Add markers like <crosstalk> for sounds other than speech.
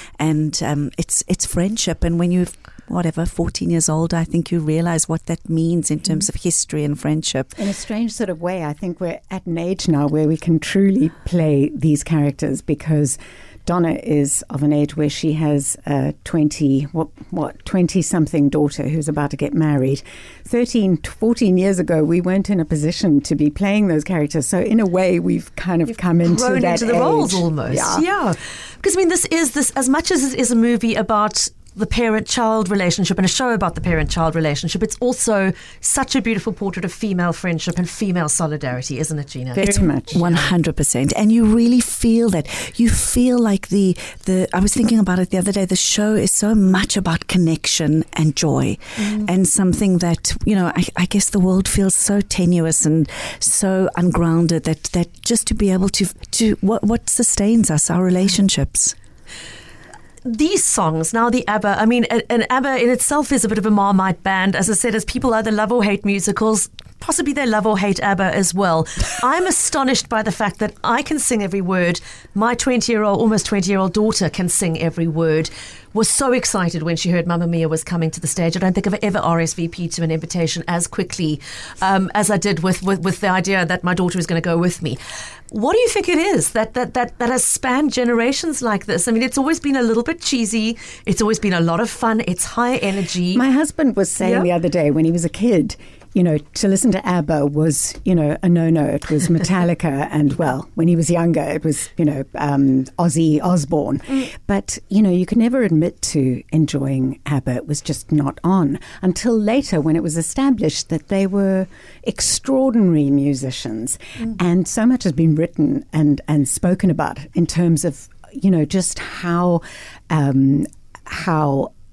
And um, it's, it's friendship. And when you've whatever, 14 years old, I think you realize what that means in terms of history and friendship. In a strange sort of way, I think we're at an age now where we can truly play these characters because Donna is of an age where she has a 20, what, what, 20 something daughter who's about to get married. 13, 14 years ago, we weren't in a position to be playing those characters. So, in a way, we've kind of You've come into that into the age. roles almost. Yeah. yeah. Because, I mean, this is this, as much as it is a movie about the parent child relationship and a show about the parent child relationship, it's also such a beautiful portrait of female friendship and female solidarity, isn't it, Gina? Very much. 100%. And you really feel that. You feel like the, the, I was thinking about it the other day, the show is so much about connection and joy mm. and something that, you know, I, I guess the world feels so tenuous and so ungrounded that, that just to be able to, to what, what sustains us, our relationships these songs, now the ABBA, I mean, and ABBA in itself is a bit of a Marmite band. As I said, as people either love or hate musicals, possibly they love or hate ABBA as well. <laughs> I'm astonished by the fact that I can sing every word. My 20 year old, almost 20 year old daughter can sing every word. Was so excited when she heard Mamma Mia was coming to the stage. I don't think I've ever RSVP'd to an invitation as quickly um, as I did with, with, with the idea that my daughter was going to go with me. What do you think it is that, that, that, that has spanned generations like this? I mean, it's always been a little bit cheesy. It's always been a lot of fun. It's high energy. My husband was saying yep. the other day when he was a kid, you know, to listen to ABBA was, you know, a no-no. It was <laughs> Metallica, and well, when he was younger, it was, you know, um, Ozzy Osbourne. Mm. But you know, you could never admit to enjoying ABBA. It was just not on until later, when it was established that they were extraordinary musicians, mm. and so much has been written and and spoken about in terms of, you know, just how. Um, how